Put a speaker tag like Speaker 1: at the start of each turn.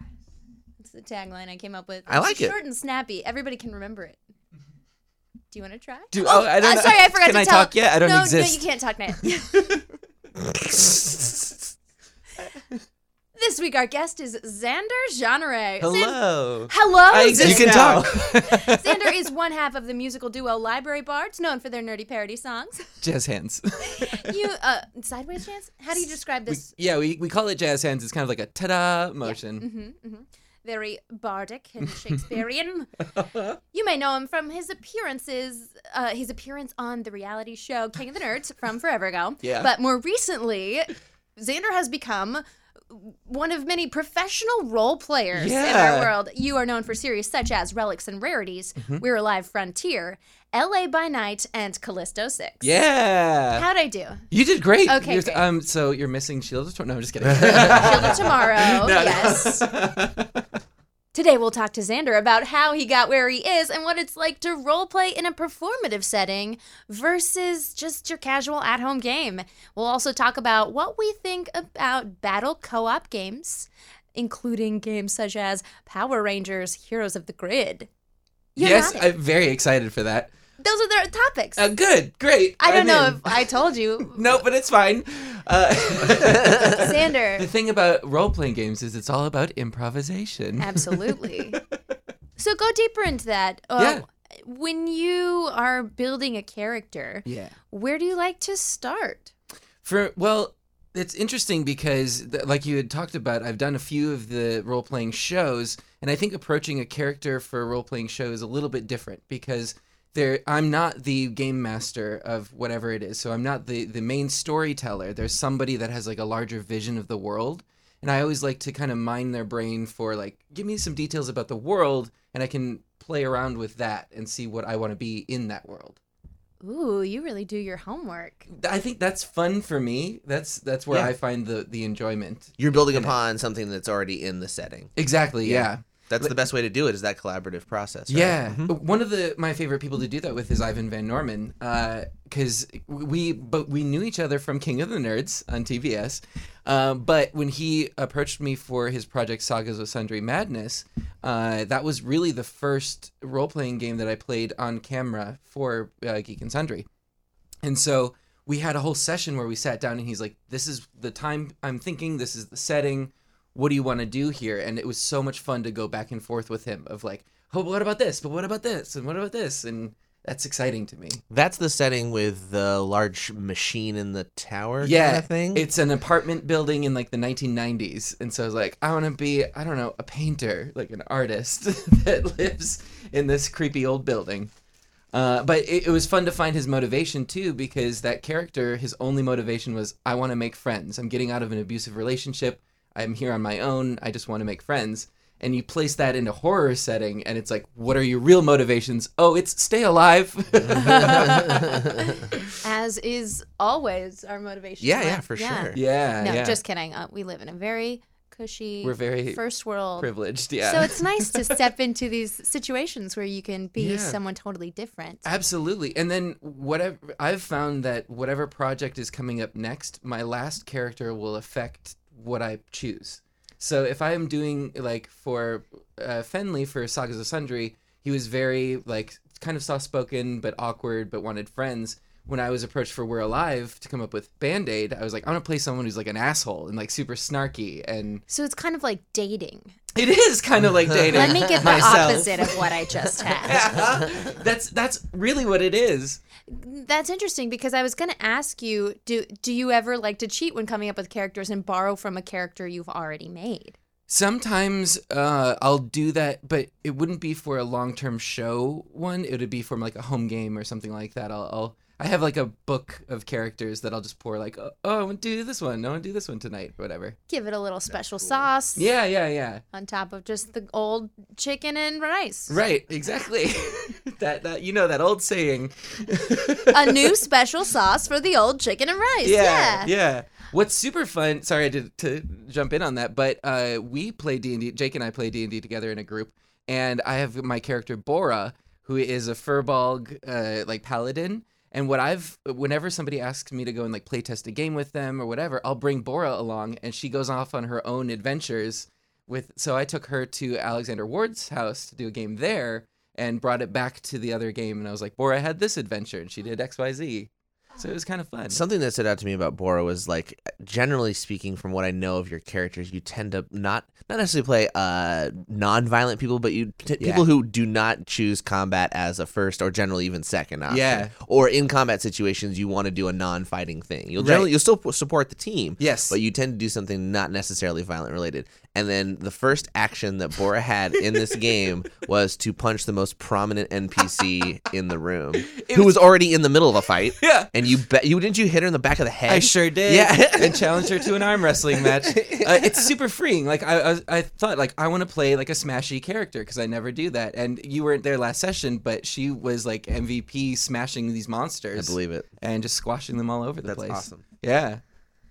Speaker 1: That's the tagline I came up with.
Speaker 2: I like
Speaker 1: it's
Speaker 2: it.
Speaker 1: Short and snappy. Everybody can remember it. Do you want to try?
Speaker 2: Do, oh, I
Speaker 1: Uh,
Speaker 2: don't know.
Speaker 1: sorry, I forgot
Speaker 2: Can
Speaker 1: to
Speaker 2: I
Speaker 1: tell.
Speaker 2: talk yet? I don't
Speaker 1: no,
Speaker 2: exist.
Speaker 1: No, you can't talk now. this week, our guest is Xander Genre. Xan-
Speaker 2: Hello.
Speaker 1: Hello.
Speaker 2: I
Speaker 1: Xan-
Speaker 2: exist
Speaker 3: You can
Speaker 2: now.
Speaker 1: Xander is one half of the musical duo Library Bards, known for their nerdy parody songs.
Speaker 2: jazz hands.
Speaker 1: You, uh, sideways chance? How do you describe
Speaker 2: We,
Speaker 1: this?
Speaker 2: yeah, we, we call it jazz hands. It's kind of like a ta-da motion.
Speaker 1: hmm hmm Very bardic and Shakespearean. you may know him from his appearances, uh, his appearance on the reality show King of the Nerds from forever ago.
Speaker 2: Yeah.
Speaker 1: But more recently, Xander has become one of many professional role players in
Speaker 2: Yeah. Mm-hmm.
Speaker 1: our world. You are known for series such as Relics and Rarities, We're Alive Frontier, LA by Night, and Callisto 6.
Speaker 2: Yeah.
Speaker 1: How'd I do?
Speaker 2: you did great.
Speaker 1: mm-hmm. Okay,
Speaker 2: You're-
Speaker 1: great.
Speaker 2: Um, so you're missing Shield of Tor- No, I'm just kidding.
Speaker 1: Shield of Tomorrow,
Speaker 2: no.
Speaker 1: yes. Today we'll talk to Xander about how he got where he is and what it's like to roleplay in a performative setting versus just your casual at-home game. We'll also talk about what we think about battle co-op games, including games such as Power Rangers: Heroes of the Grid. You're
Speaker 2: yes,
Speaker 1: nodding.
Speaker 2: I'm very excited for that.
Speaker 1: Those are their topics.
Speaker 2: Uh, good, great.
Speaker 1: I don't
Speaker 2: I'm
Speaker 1: know
Speaker 2: in.
Speaker 1: if I told you,
Speaker 2: No, but it's fine. Uh,
Speaker 1: Xander.
Speaker 2: the thing about role playing games is it's all about improvisation.
Speaker 1: Absolutely. so go deeper into that. Uh, When you are building a character,
Speaker 2: yeah.
Speaker 1: where do you like to start?
Speaker 2: For well, it's interesting because, th- like you had talked about, I've done a few of the role playing shows, and I think approaching a character for a role playing show is a little bit different because there I'm not the game master of whatever it is, so I'm not the the main storyteller. There's somebody that has like a larger vision of the world. And I always like to kind of mine their brain for like, give me some details about the world, and I can play around with that and see what I want to be in that world.
Speaker 1: Ooh, you really do your homework.
Speaker 2: I think that's fun for me. That's that's where
Speaker 3: Yeah.
Speaker 2: I find the the enjoyment.
Speaker 3: You're building upon something that's already in the setting.
Speaker 2: Exactly. Yeah.
Speaker 3: That's the best way to do it is that collaborative process. right? Mm-hmm.
Speaker 2: Yeah. One of the my favorite people to do that with is Ivan Van Norman, because we but we knew each other from King of the Nerds on TBS. Um, but when he approached me for his project Sagas of Sundry Madness, uh, that was really the first role playing game that I played on camera for uh, Geek and Sundry. And so we had a whole session where we sat down and he's like, This is the time I'm thinking, this is the setting. What do you want to do here? And it was so much fun to go back and forth with him of like, Oh, but what about this? But what about this? And what about this? And that's exciting to me.
Speaker 3: That's the setting with the large machine in the tower
Speaker 2: Yeah.
Speaker 3: kind of thing.
Speaker 2: It's an apartment building in like the 1990s. And so I was like, I want to be, I don't know, a painter, like an artist that lives in this creepy old building. Uh, but it, it was fun to find his motivation too, because that character, his only motivation was, I want to make friends. I'm getting out of an abusive relationship. I'm here on my own. I just want to make friends. And you place that in a horror setting, and it's like, what are your real motivations? Oh, it's stay alive.
Speaker 1: As is always our motivation.
Speaker 3: yeah,
Speaker 1: right?
Speaker 3: yeah, for sure.
Speaker 2: yeah.
Speaker 1: No,
Speaker 2: yeah.
Speaker 1: just kidding. Uh, we live in a very cushy,
Speaker 2: We're very
Speaker 1: first world.
Speaker 2: privileged. Yeah.
Speaker 1: So it's nice to step into these situations where you can be
Speaker 2: Yeah.
Speaker 1: someone totally different.
Speaker 2: Absolutely. And then whatever I've found that whatever project is coming up next, my last character will affect what I choose. So if I am doing like for uh, Fenley for Sagas of Sundry, he was very like kind of soft spoken but awkward but wanted friends. When I was approached for We're Alive to come up with Band Aid, I was like, I want to play someone who's like an asshole and like super snarky. And
Speaker 1: So it's kind of like dating.
Speaker 2: it is kind of like dating.
Speaker 1: Let me get the
Speaker 2: myself.
Speaker 1: opposite of what I just had.
Speaker 2: that's that's really what it is.
Speaker 1: That's interesting because I was going to ask you do do you ever like to cheat when coming up with characters and borrow from a character you've already made?
Speaker 2: Sometimes uh, I'll do that, but it wouldn't be for a long-term show one. It would be from like a home game or something like that. I'll, I'll I have like a book of characters that I'll just pour like, oh, oh I want to do this one. I want to do this one tonight, whatever.
Speaker 1: Give it a little special sauce
Speaker 2: Yeah, yeah, yeah.
Speaker 1: on top of just the old chicken and rice.
Speaker 2: Right, exactly. that that you know that old saying.
Speaker 1: A new special sauce for the old chicken and rice. Yeah.
Speaker 2: yeah. What's super fun? Sorry, I did to jump in on that, but uh, we play D and D. Jake and I play D and D together in a group, and I have my character Bora, who is a furbolg uh, like paladin. And what I've whenever somebody asks me to go and like play test a game with them or whatever, I'll bring Bora along, and she goes off on her own adventures. With so I took her to Alexander Ward's house to do a game there, and brought it back to the other game, and I was like, Bora had this adventure, and she did X Y Z. So it was kind of fun.
Speaker 3: Something that stood out to me about Bora was like, generally speaking, from what I know of your characters, you tend to not not necessarily play uh non-violent people, but you t-
Speaker 2: Yeah.
Speaker 3: people who do not choose combat as a first or generally even second option.
Speaker 2: Yeah.
Speaker 3: Or in combat situations, you want to do a non-fighting thing. You'll
Speaker 2: Right.
Speaker 3: generally you'll still p- support the team,
Speaker 2: Yes.
Speaker 3: but you tend to do something not necessarily violent related. And then the first action that Bora had in this game was to punch the most prominent NPC in the room, who was already in the middle of a fight.
Speaker 2: Yeah.
Speaker 3: And you bet you didn't you hit her in the back of the head?
Speaker 2: I sure did.
Speaker 3: Yeah.
Speaker 2: and challenged her to an arm wrestling match. Uh, it's super freeing. Like I, I, I thought, like I want to play like a smashy character because I never do that. And you weren't there last session, but she was like MVP smashing these
Speaker 3: I
Speaker 2: monsters.
Speaker 3: believe it.
Speaker 2: And just squashing them all over the
Speaker 3: That's
Speaker 2: place.
Speaker 3: awesome.
Speaker 2: Yeah.